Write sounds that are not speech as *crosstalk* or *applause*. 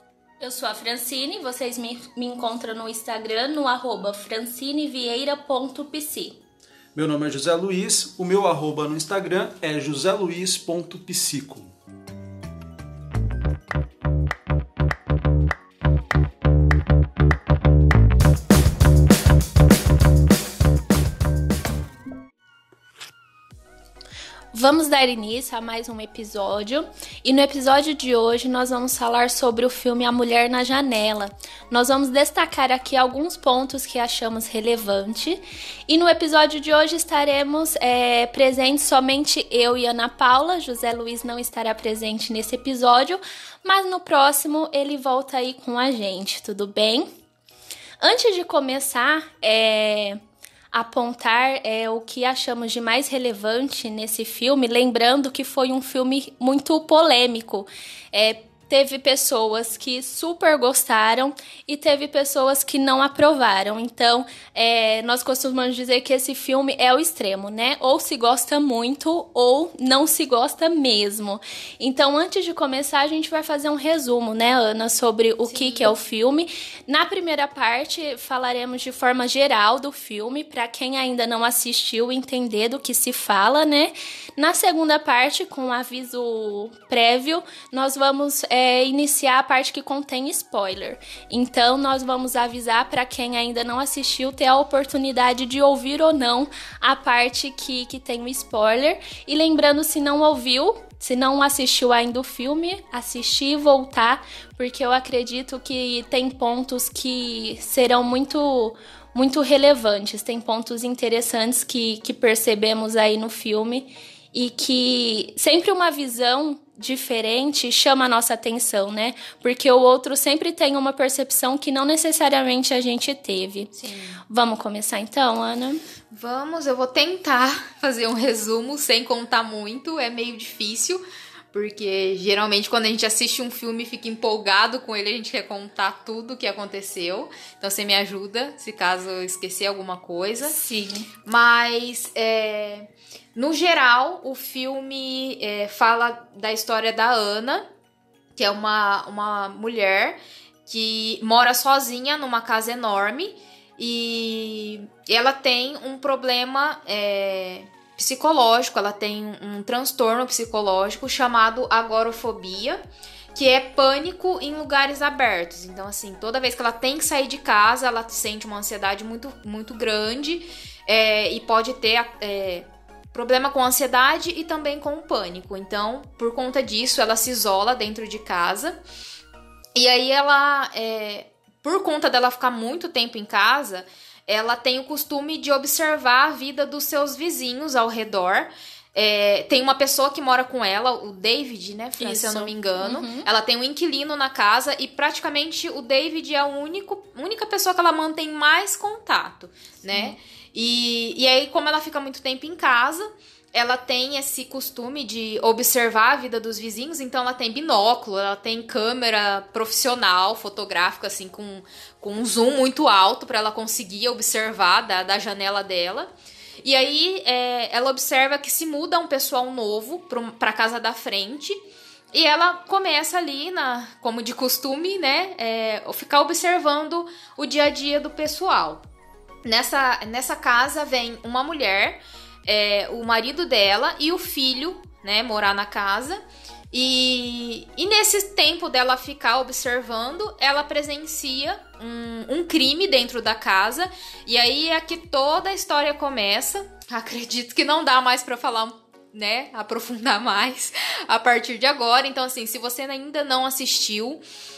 Eu sou a Francine, vocês me, me encontram no Instagram no arroba francinevieira.psi. Meu nome é José Luiz, o meu arroba no Instagram é joseluiz.psico. Vamos dar início a mais um episódio e no episódio de hoje nós vamos falar sobre o filme A Mulher na Janela. Nós vamos destacar aqui alguns pontos que achamos relevante e no episódio de hoje estaremos é, presentes somente eu e Ana Paula. José Luiz não estará presente nesse episódio, mas no próximo ele volta aí com a gente, tudo bem? Antes de começar, é apontar é, o que achamos de mais relevante nesse filme, lembrando que foi um filme muito polêmico. É, teve pessoas que super gostaram e teve pessoas que não aprovaram. Então, é, nós costumamos dizer que esse filme é o extremo, né? Ou se gosta muito ou não se gosta mesmo. Então, antes de começar, a gente vai fazer um resumo, né, Ana, sobre o que, que é o filme. Na primeira parte, falaremos de forma geral do filme, para quem ainda não assistiu entender do que se fala, né? Na segunda parte, com um aviso prévio, nós vamos é, iniciar a parte que contém spoiler. Então, nós vamos avisar para quem ainda não assistiu ter a oportunidade de ouvir ou não a parte que, que tem o spoiler. E lembrando, se não ouviu, se não assistiu ainda o filme, assistir e voltar, porque eu acredito que tem pontos que serão muito muito relevantes, tem pontos interessantes que, que percebemos aí no filme e que sempre uma visão diferente chama a nossa atenção, né? Porque o outro sempre tem uma percepção que não necessariamente a gente teve. Sim. Vamos começar então, Ana? Vamos, eu vou tentar *laughs* fazer um resumo sem contar muito, é meio difícil, porque geralmente quando a gente assiste um filme e fica empolgado com ele, a gente quer contar tudo o que aconteceu. Então você me ajuda, se caso eu esquecer alguma coisa. Sim. Mas é, no geral, o filme é, fala da história da Ana, que é uma, uma mulher que mora sozinha numa casa enorme e ela tem um problema é, psicológico, ela tem um transtorno psicológico chamado agorafobia, que é pânico em lugares abertos. Então, assim, toda vez que ela tem que sair de casa, ela sente uma ansiedade muito, muito grande é, e pode ter é, problema com ansiedade e também com pânico. Então, por conta disso, ela se isola dentro de casa. E aí ela, é, por conta dela ficar muito tempo em casa, ela tem o costume de observar a vida dos seus vizinhos ao redor. É, tem uma pessoa que mora com ela, o David, né, Fran, se eu não me engano. Uhum. Ela tem um inquilino na casa e praticamente o David é a único, única pessoa que ela mantém mais contato, né? E, e aí, como ela fica muito tempo em casa, ela tem esse costume de observar a vida dos vizinhos, então ela tem binóculo, ela tem câmera profissional, fotográfica, assim, com, com um zoom muito alto para ela conseguir observar da, da janela dela. E aí é, ela observa que se muda um pessoal novo para casa da frente. E ela começa ali, na, como de costume, né? É, ficar observando o dia a dia do pessoal. Nessa, nessa casa vem uma mulher, é, o marido dela e o filho, né, morar na casa. E, e nesse tempo dela ficar observando, ela presencia um, um crime dentro da casa. E aí é que toda a história começa. *laughs* Acredito que não dá mais para falar né, aprofundar *laughs* mais a partir de agora. Então, assim, se você ainda não assistiu,